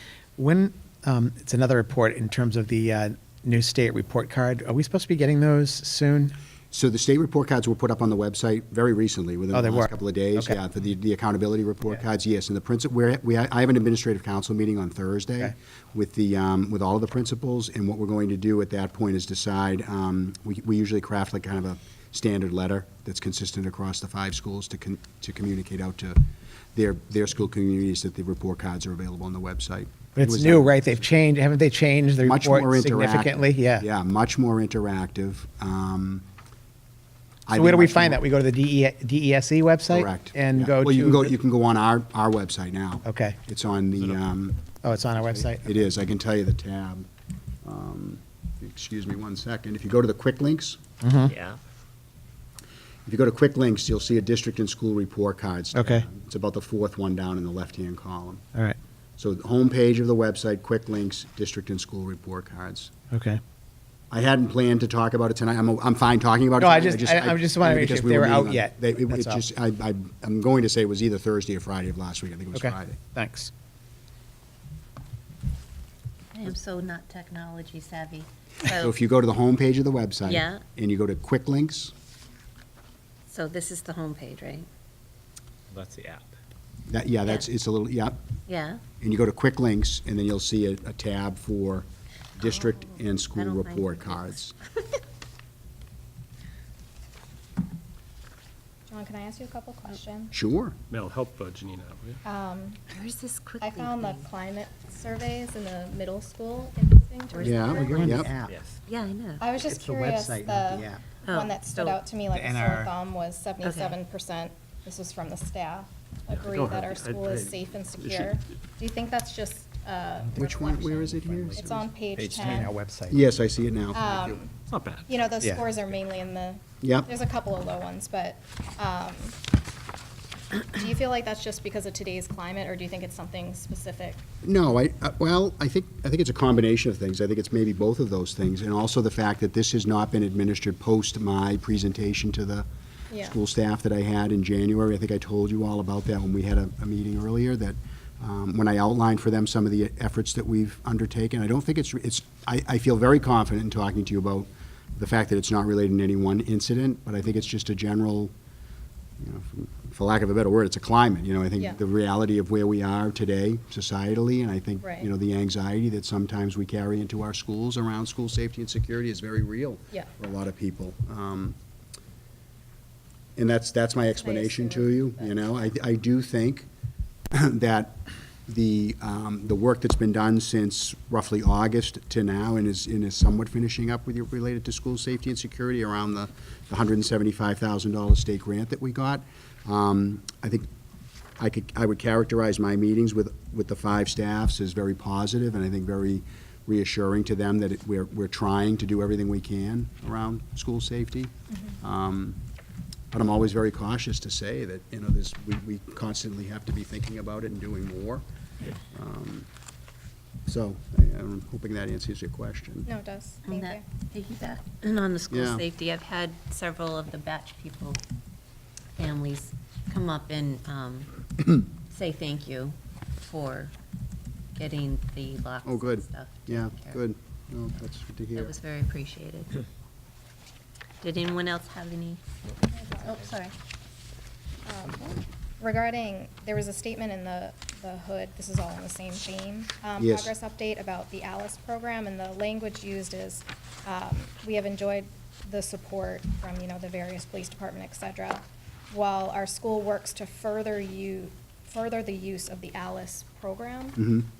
When, um, it's another report in terms of the uh, new state report card. Are we supposed to be getting those soon? So the state report cards were put up on the website very recently, within Oh, they the were? last couple of days. Okay. Yeah, for the, the accountability report Yeah. cards, yes. And the principal, we're, we, I have an administrative council meeting on Okay. Thursday with the, um, with all of the principals. And what we're going to do at that point is decide, um, we, we usually craft like kind of a standard letter that's consistent across the five schools to con, to communicate out to their, their school communities that the report cards are available on the website. But It it's was new, done- right? They've changed, haven't they changed the much more report interactive. significantly? Yeah. Yeah, much more interactive. Um, I So where do think we much find more- that? We go to the E, DE DESE website? Correct. And Yeah. go to? Well, you can go, you can go on our, our website now. Okay. It's on the, um, Oh, it's on our website? it is, I can tell you the tab. Um, Excuse me one second. If you go to the quick links, Yeah. if you go to quick links, you'll see a district and school report cards. tab. Okay. It's about the fourth one down in the left-hand column. All right, So the homepage of the website, quick links, district and school report cards. okay. I hadn't planned to talk about it tonight. I'm, I'm fine talking about it. No, I tonight. just- I- I just wanted to make because sure if we they were were meeting out on- yet. They, it- it That's all. just, I, I, I'm going to say it was either Thursday or Friday of last week. I think it was Okay. Friday. Thanks. I am so not technology savvy. So So, if you go to the homepage of the website. Oh. Yeah. And you go to quick links, so this is the homepage, right? That's the app. that, yeah, that's, it's a little, yeah. Yeah, And you go to quick links and then you'll see a, a tab for district Oh, and I school don't like report it. cards. John, can I ask you a couple questions? Sure. Mel, help uh, Janina, out, will you? Um, where's this quickly? I found the climate surveys in the middle school interesting. to Where's Yeah, consider. we go- on the yep. app. Yes. Yeah, I know. I was just It's the curious, website, not the the app. Oh, one that stood so out to me like the a sore NR. thumb was seventy-seven percent, this was from the staff, Yeah, I agree don't have that our the- I- school is I- safe and should- secure. Do you think that's just, uh, Which one, where is it here? it's on page It's on our ten? website. Yes, I see it now. Um, It's not bad. you know, those Yeah. scores are mainly in the, Yep. there's a couple of low ones, but, um, do you feel like that's just because of today's climate, or do you think it's something specific? No, I, uh, well, I think, I think it's a combination of things. I think it's maybe both of those things, and also the fact that this has not been administered post my presentation to the Yeah. school staff that I had in January. I think I told you all about that when we had a, a meeting earlier, that um, when I outlined for them some of the efforts that we've undertaken, I don't think it's, it's, I, I feel very confident in talking to you about the fact that it's not related to any one incident, but I think it's just a general, you know, for- for lack of a better word, it's a climate, you know, I Yeah. think the reality of where we are today societally, and I think, Right. you know, the anxiety that sometimes we carry into our schools around school safety and security is very real Yeah. for a lot of people. Um, And that's, that's my explanation to you, you know, I, I do think that the, um, the work that's been done since roughly August to now and is, and is somewhat finishing up with you related to school safety and security around the the $175,000 state grant that we got. Um, I think I could, I would characterize my meetings with, with the five staffs as very positive and I think very reassuring to them that it- we're, we're trying to do everything we can around school safety. Mm-hmm. Um, but I'm always very cautious to say that, you know, this, we, we constantly have to be thinking about it and doing more. Um, So I- I'm hoping that answers your question. No, it does, On thank that you. piggyback, and on the school Yeah. safety, I've had several of the batch people, families, come up and um, say thank you for getting the locks Oh, good. and stuff. Yeah, taken care of. good. No, that's good to hear. That was very appreciated. Did anyone else have any? Oh, sorry. Um, Regarding, there was a statement in the, the hood, this is all in the same theme. um, Yes. Progress update about the Alice program, and the language used is, um, we have enjoyed the support from, you know, the various police department, et cetera, while our school works to further you, further the use of the Alice program.